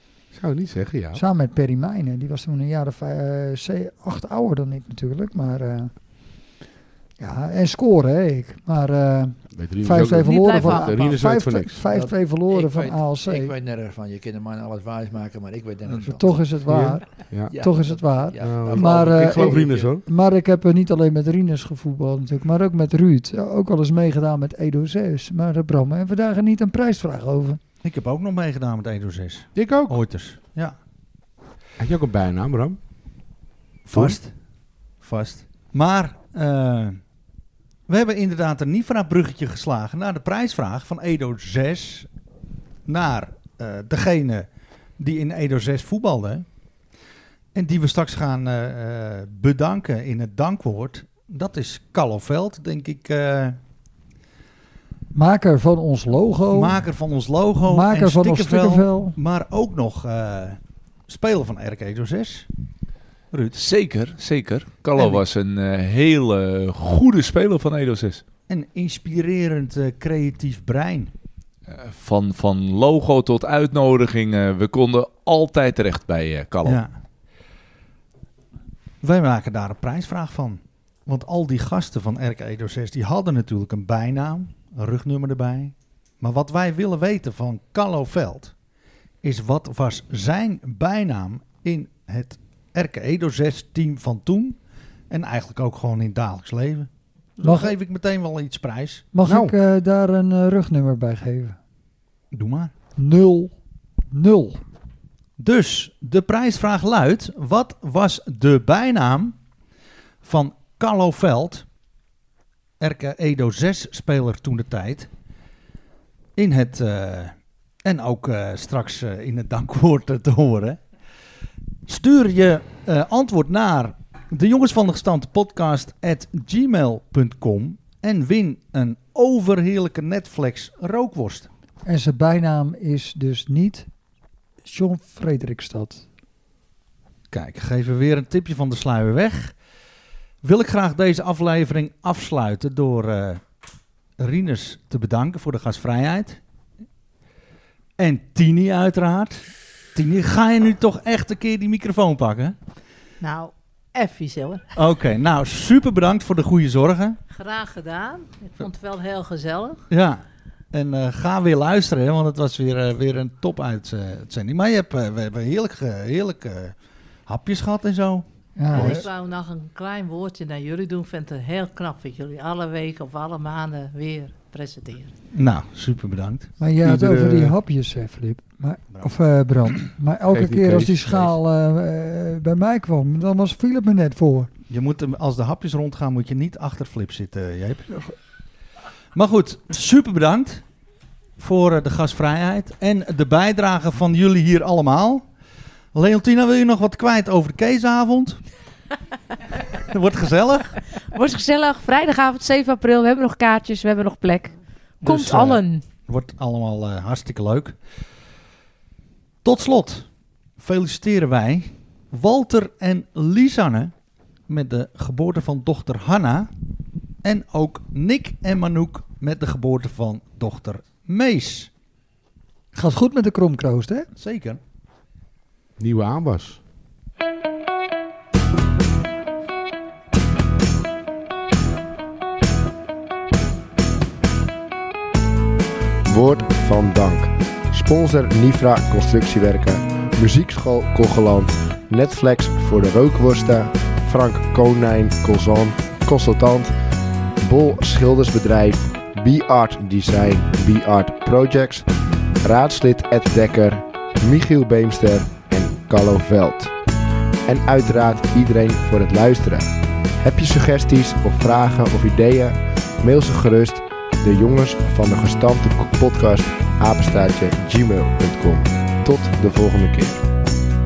Zou ik niet zeggen, Jaap. Samen met Perry Mijnen. Die was toen een jaar of eh, ze- acht ouder dan ik natuurlijk. Maar eh, ja, en scoren hè, ik. Maar eh, 5-2 Weet Rinus ook niet. verloren blijven van hangen. Rinus weet van niks. 5-2 5-2 verloren Ik van weet- ALC. Ik weet nergens van. Je kinderen mij alles wijs maken, maar ik weet nergens van. Toch is het waar. Ja. Ja. Toch is het waar. Ja, Nou, dat maar, geloof eh, ik geloof Rinus hoor. Maar ik heb er niet alleen met Rinus gevoetbald natuurlijk, maar ook met Ruud. Ja, Ook al eens meegedaan met Edo Zeus. Maar eh, Bram, hebben we daar niet een prijsvraag over? Ik heb ook nog meegedaan met 1 door 6. Ik ook. Ooit eens. Ja. Had je ook een bijnaam, Bram? Vast. Vast. Maar eh, we hebben inderdaad een Nifra-bruggetje geslagen naar de prijsvraag van Edo 6 naar eh, degene die in Edo 6 voetbalde. En die we straks gaan eh, eh, bedanken in het dankwoord. Dat is Carlo Veld, denk ik. eh, Maker van ons logo. maker van ons logo. Maker en van ons stickervel, stickervel. Maar ook nog eh, speler van RK Edo 6. Ruud. Zeker, zeker. En Callo ik- was een eh, hele goede speler van Edo 6. Een inspirerend eh, creatief brein. Eh, Van, van logo tot uitnodigingen. We konden altijd terecht bij eh Callo. Ja. Wij maken daar een prijsvraag van. Want al die gasten van RK Edo 6, die hadden natuurlijk een bijnaam, een rugnummer erbij. Maar wat wij willen weten van Carlo Veld, is wat was zijn bijnaam in het RK Edo 6 team van toen? En eigenlijk ook gewoon in het dagelijks leven. Dus dan Mag- geef ik meteen wel iets prijs. Mag Nou. ik eh, daar een eh, rugnummer bij geven? Doe maar. 0 0. Dus de prijsvraag luidt: wat was de bijnaam van Carlo Veld, RK Edo 6 speler toen de tijd, in het eh, en ook eh, straks eh, in het dankwoord eh, te horen? Stuur je eh, antwoord naar de jongens van de gestampte podcast at gmail.com en win een overheerlijke Netflix rookworst. En zijn bijnaam is dus niet John Frederikstad. Kijk, geven we weer een tipje van de sluier weg. Wil ik graag deze aflevering afsluiten door eh Rinus te bedanken voor de gastvrijheid. En Tini uiteraard. Tini, ga je nu toch echt een keer die microfoon pakken? Nou, even zelf. Oké, nou super bedankt voor de goede zorgen. Graag gedaan. Ik vond het wel heel gezellig. Ja, en eh, ga weer luisteren, hè, want het was weer, eh, weer een top uitzending. Maar je hebt, eh, we hebben heerlijk, eh, heerlijk eh, hapjes gehad en zo. Oh, Ja, En Mooi. ik wou nog een klein woordje naar jullie doen. Ik vind het heel knap dat jullie alle weken of alle maanden weer presenteren. Nou, super bedankt. Maar je had het Iedere- over die hapjes, hè, Filip. Maar, Bram. of eh Bram. Maar elke Geef die keer Kees, als die Kees. schaal eh, eh, bij mij kwam, dan was Filip me net voor. Je moet, hem- als de hapjes rondgaan, moet je niet achter Flip zitten, Jeep. Maar goed, super bedankt voor eh, de gastvrijheid en de bijdrage van jullie hier allemaal. Leontina, wil je nog wat kwijt over de Keesavond? Het wordt gezellig. Wordt gezellig. Vrijdagavond 7 april. We hebben nog kaartjes. We hebben nog plek. Komt Dus, eh, allen. Wordt allemaal eh, hartstikke leuk. Tot slot feliciteren wij Walter en Lisanne met de geboorte van dochter Hanna. En ook Nick en Manouk met de geboorte van dochter Mees. Gaat goed met de kromkroost, hè? Zeker. Nieuwe aanwas. Woord van dank. Sponsor Nifra Constructiewerken, Muziekschool Kogeland, Netflix voor de rookworsten, Frank Konijn Consultant, consultant Bol Schildersbedrijf, B-Art Design, B-Art Projects, raadslid Ed Dekker, Michiel Beemster en Carlo Veld. En uiteraard iedereen voor het luisteren. Heb je suggesties of vragen of ideeën? Mail ze gerust de jongens van de gestampte podcast apenstaartje gmail.com. Tot de volgende keer.